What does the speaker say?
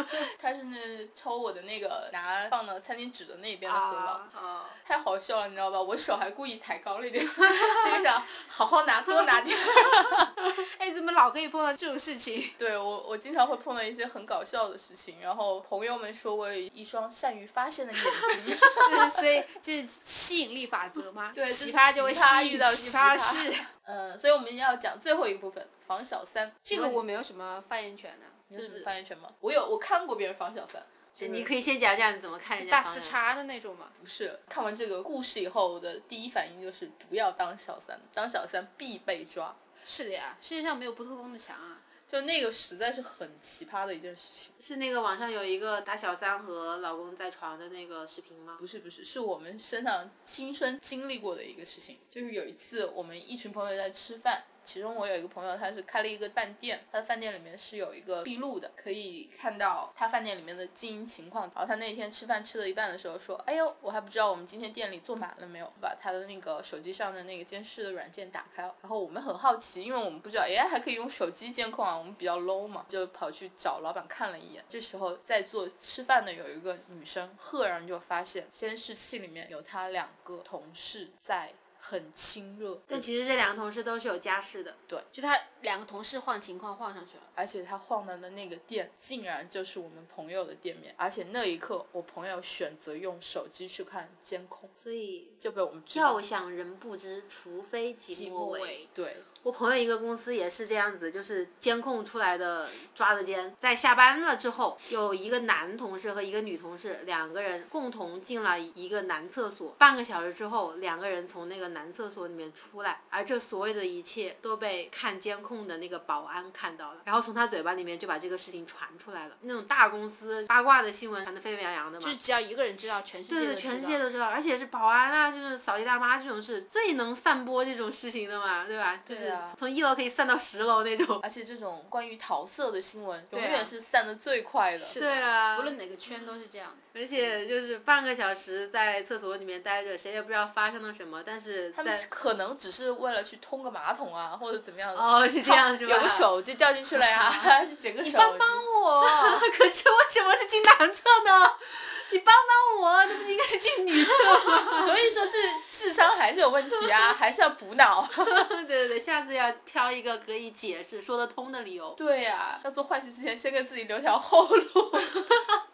他是那抽我的那个拿放到餐巾纸的那边的荷包，啊哦啊！太好笑了，你知道吧？我手还故意抬高 了一点，心里想好好拿，多拿点儿。哎，怎么老可以碰到这种事 情？对我，我经常会碰到一些很搞笑的事情，然后朋友们说我有一双善于发现的眼 睛，就是所以就是吸引力法则嘛，对奇就是葩就会奇葩吸遇引到奇奇葩葩事。 嗯，所以我们要讲最后一部分防小三。这请个问我没有什么发言权的，你有什就么是发言权吗？我有，我看过别人防小三。就是你可以先讲讲你怎么看人家大防四人叉的那种嘛。不是看完这个故事以后，我的第一反应就是不要当小三，当小三必被抓。是的呀，世界上没有不透风的墙啊。就那个实在是很奇葩的一件事情。是那个网上有一个打小三和老公在床的那个视频吗？不是不是，是我们身上亲身经历过的一个事情。就是有一次，我们一群朋友在吃饭，其中我有一个朋友，他是开了一个饭店，他的饭店里面是有一个闭路的，可以看到他饭店里面的经营情况。然后他那天吃饭吃了一半的时候说：“哎呦，我还不知道我们今天店里坐满了没有。”把他的那个手机上的那个监视的软件打开了，然后我们很好奇，因为我们不知道，哎，还可以用手机监控啊，我们比较 low 嘛，就跑去找老板看了一眼。这时候在座吃饭的有一个女生，赫然就发现监视器里面有她两个同事在很亲热，但其实这两个同事都是有家室的。对，就他两个同事晃情况晃上去了，而且他晃荡的那个店竟然就是我们朋友的店面，而且那一刻我朋友选择用手机去看监控，所以就被我们知道要想人不知，除非己莫莫为。对，我朋友一个公司也是这样子，就是监控出来的抓的奸，在下班了之后，有一个男同事和一个女同事两个人共同进了一个男厕所，半个小时之后，两个人从那个男厕所里面出来，而这所有的一切都被看监控的那个保安看到了，然后从他嘴巴里面就把这个事情传出来了。那种大公司八卦的新闻传得沸沸扬扬的嘛，就是只要一个人知道，全世界对都对，知全世道界都知道，而且是保安啊，就是扫地大妈这种是最能散播这种事情的嘛，对吧？就是对啊从一楼可以散到十楼那种。而且这种关于桃色的新闻永啊远是散的最快的，是 的对啊无，论哪个圈都是这样子。而且就是半个小时在厕所里面待着，谁也不知道发生了什么，但是他们在可能只是为了去通个马桶啊，或者怎么样的。哦是这样是吧？有个，手机掉进去了 呀，去捡个手机。帮帮我， 可是为什么是进男厕呢？ 你帮帮我，那不是应该是进 女厕所以说这智商还是有问题 啊，还是要补脑。吗？对对对，下次要挑一个可以解释说得通的理由。对呀、要做坏事之前先给自己留条后 路。